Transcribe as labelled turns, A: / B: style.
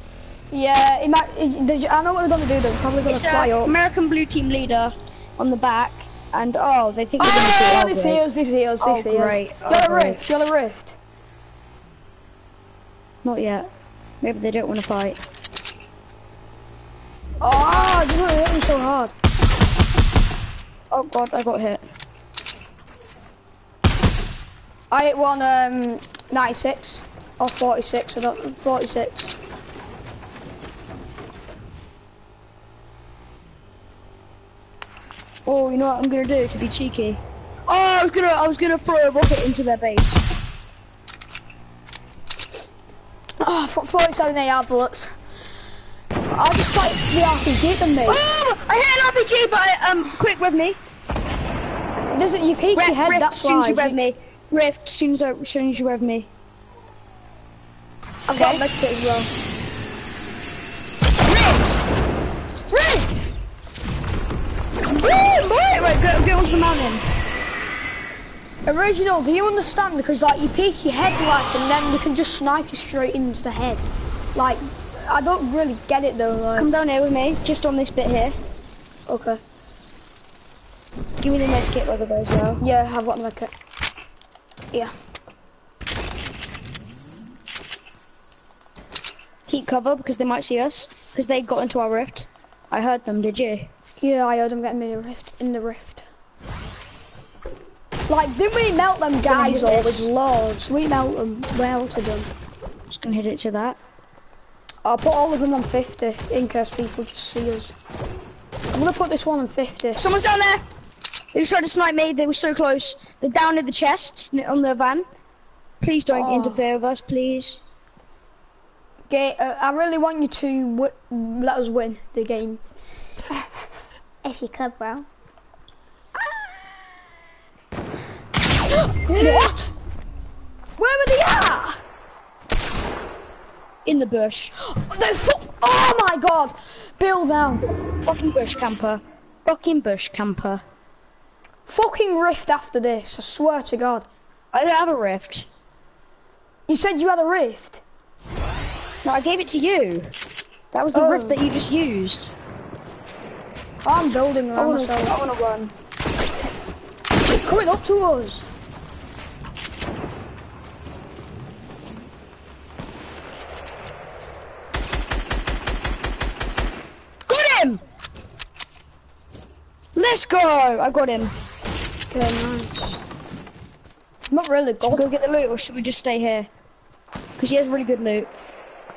A: yeah, it might, it, I know what they're gonna do. They're probably gonna
B: It's
A: fly
B: uh,
A: up.
B: American Blue Team leader on the back. And oh, they think we're going to
A: Oh,
B: shoot
A: they see us, they see us, they
B: Oh,
A: see us. You're
B: Oh,
A: the
B: great.
A: rift, the rift.
B: Not yet. Maybe they don't want to fight.
A: Oh, you know it hit me so hard.
B: Oh god, I got hit.
A: I hit one um 96 or 46, I don't 46.
B: Oh, you know what I'm gonna do to be cheeky? Oh, I was gonna, I was gonna throw a rocket into their base.
A: Oh, f- 47 AR bullets. I'll just fight the RPG at them, mate.
B: Oh, I hit an RPG, but I, um, quick, with me.
A: It doesn't, you peek your head,
B: rift,
A: that's
B: soon as
A: why.
B: you rev me. Rift, soon as, I, soon as you rev me.
A: I've got medkit as well.
B: Rift!
A: Rift!
B: Woo, boy! Right, go, go onto the mountain.
A: Original, do you understand? Because like you peek your head like and then you can just snipe you straight into the head. Like, I don't really get it though, like.
B: Come down here with me, just on this bit here.
A: Okay.
B: Give me the med kit by the way as well.
A: Yeah, I've got medkit. Yeah.
B: Keep cover because they might see us. Because they got into our rift. I heard them, did you?
A: Yeah, I heard them getting in the rift. In the rift. Like, didn't we melt them guys all with loads? We melt them, melted them.
B: Just gonna hit it to that.
A: I'll put all of them on 50 in case people just see us. I'm gonna put this one on 50.
B: Someone's down there! They just tried to snipe me, they were so close. They're down in the chests on the van. Please don't
A: Oh.
B: interfere with us, please.
A: Okay, uh, I really want you to w- let us win the game. if you could, bro. what? Where were they at?
B: In the bush.
A: They fu- oh my god! Bill down.
B: Fucking bush camper. Fucking bush camper.
A: Fucking rift after this, I swear to god.
B: I don't have a rift.
A: You said you had a rift.
B: No, I gave it to you. That was the
A: Oh.
B: rift that you just used.
A: I'm building
B: I
A: around
B: wanna, I wanna run.
A: Coming up to us.
B: Got him! Let's go! I got him.
A: Okay, nice. Not really
B: Should we go get the loot or should we just stay here? Because he has really good loot.